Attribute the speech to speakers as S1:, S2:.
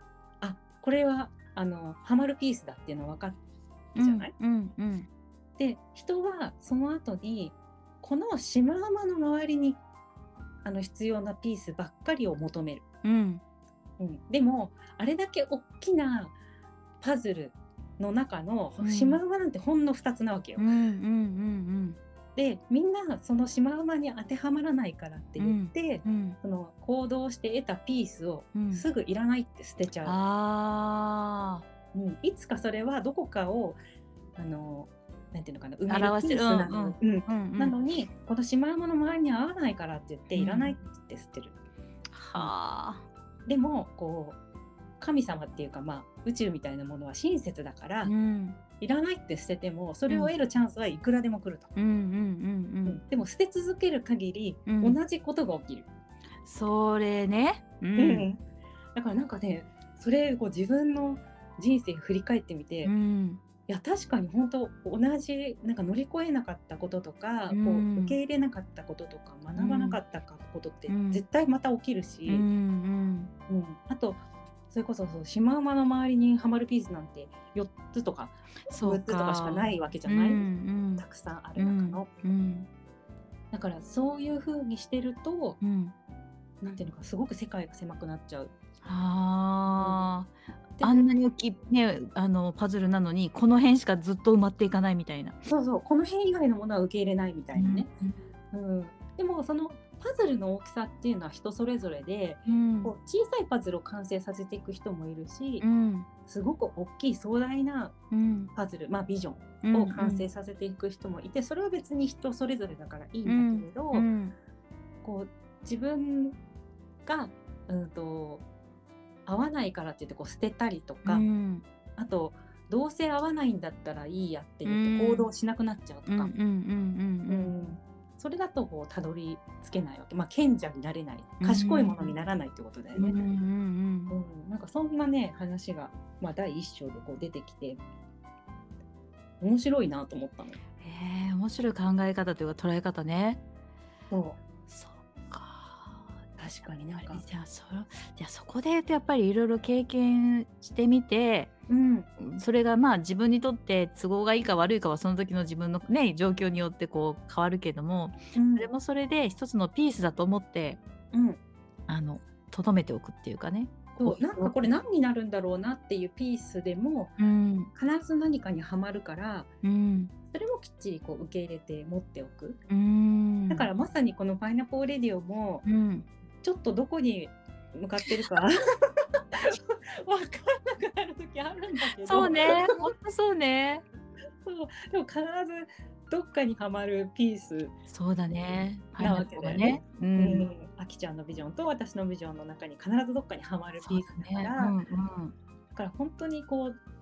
S1: あこれはあのハマるピースだっていうの分かるじゃない、
S2: うんうん
S1: で人はその後にこのシマウマの周りにあの必要なピースばっかりを求める、
S2: うん。
S1: うん、でもあれだけ大きなパズルの中の
S2: うん
S1: シマウマなんてほんの2つなわけよ。
S2: うんうんうん
S1: でみんなそのシマウマに当てはまらないからって言って、
S2: うん。うん
S1: その行動して得たピースを
S2: うん。
S1: すぐいらないって捨てちゃう。
S2: あ
S1: うん、いつかそれはどこかをあのなんていうのかな埋
S2: 表せる
S1: ピースなの,、うん
S2: あ。うん、うん。
S1: なのにこのシマウマの周りに合わないからって言って、
S2: うん
S1: いらないって言って捨てる
S2: は
S1: でもこう神様っていうか、まあ、宇宙みたいなものは親切だから、
S2: あ。うん。
S1: いらないって捨ててもそれを得るチャンスはいくらでも来ると、
S2: うんうんうんうん。
S1: でも捨て続ける限り、
S2: うん
S1: 同じことが起きる、
S2: それね。う
S1: う。んだからなんかねそれこう自分の人生振り返ってみて、
S2: うん。
S1: いや確かに本当同じなんか乗り越えなかったこととか、
S2: うん
S1: こう受け入れなかったこととか学ばなかったことって
S2: うん
S1: 絶対また起きるし、
S2: うんうん。
S1: うんあとそれこそそうシマウマの周りにはまるピースなんて4つとか
S2: そ
S1: 6
S2: う
S1: つとかしかないいわけじ
S2: じ
S1: ゃない、
S2: うん
S1: たくさんあ
S2: う
S1: る中
S2: ん。
S1: の、
S2: うん。
S1: だからそういうふうにしてると
S2: うん。
S1: なんていうのかすごく世界が狭くなっちゃう。
S2: あ
S1: で
S2: あ。あんなに大きいね、あのパズルなのに、この辺しかずっと埋まっていかないみたいな。
S1: そうそうこの辺以外のものは受け入れないみたいなね、うんでもそのパズルの大きさっていうのは人それぞれで、
S2: うん。
S1: こう小さいパズルを完成させていく人もいるし、
S2: うん。
S1: すごく大きい壮大な
S2: うん。
S1: パズル、まあ、ビジョン
S2: うん。
S1: を完成させていく人もいて、それは別に人それぞれだからいいんだけれど、
S2: うん。
S1: こう自分が、うん、と合わないからって言ってこう捨てたりと
S2: う
S1: か、
S2: ん。
S1: あとどうせ合わないんだったらいいやって言って
S2: うん
S1: 行動しなくなっちゃうと
S2: うんうんう
S1: か、
S2: んうんうん
S1: うんそれだとこうたどり着けないわけ、まあ、賢者になれない賢いものにならないってことだよ
S2: うん
S1: ね。
S2: うんうんうん
S1: うん、なんかそんなね話が、まあ、第一章でこう出てきて面白いなと思ったの。
S2: へえ面白い考え方というか捉え方ね
S1: そう
S2: そっか
S1: 確かになんか、
S2: じゃあそじゃあそこで言うとやっぱりいろいろ経験してみて
S1: うん、
S2: それがまあ自分にとって都合がいいか悪いかはその時の自分のね状況によってこう変わるけども
S1: うん
S2: それもそれで一つのピースだと思って
S1: うん、
S2: あの留めておくっていうかね。
S1: そうなんかこれ何になるんだろうなっていうピースでも
S2: うん
S1: 必ず何かにはまるから
S2: うん
S1: それもきっちりこう受け入れて持っておく
S2: うん
S1: だからまさにこの「パイナポーレディオ」も
S2: うん
S1: ちょっとどこに向かってるか わかんなくなる時あるんだけど
S2: そうね本当そうね
S1: そうでも必ずどっかにはまるピース
S2: そうだね。
S1: なわけだよね
S2: パイナップルがね。う。
S1: うんん、あきちゃんのビジョンと私のビジョンの中に必ずどっかにはまる
S2: そ
S1: ピ
S2: う
S1: ースだか
S2: だね
S1: らだ,、
S2: うん
S1: から本当にこう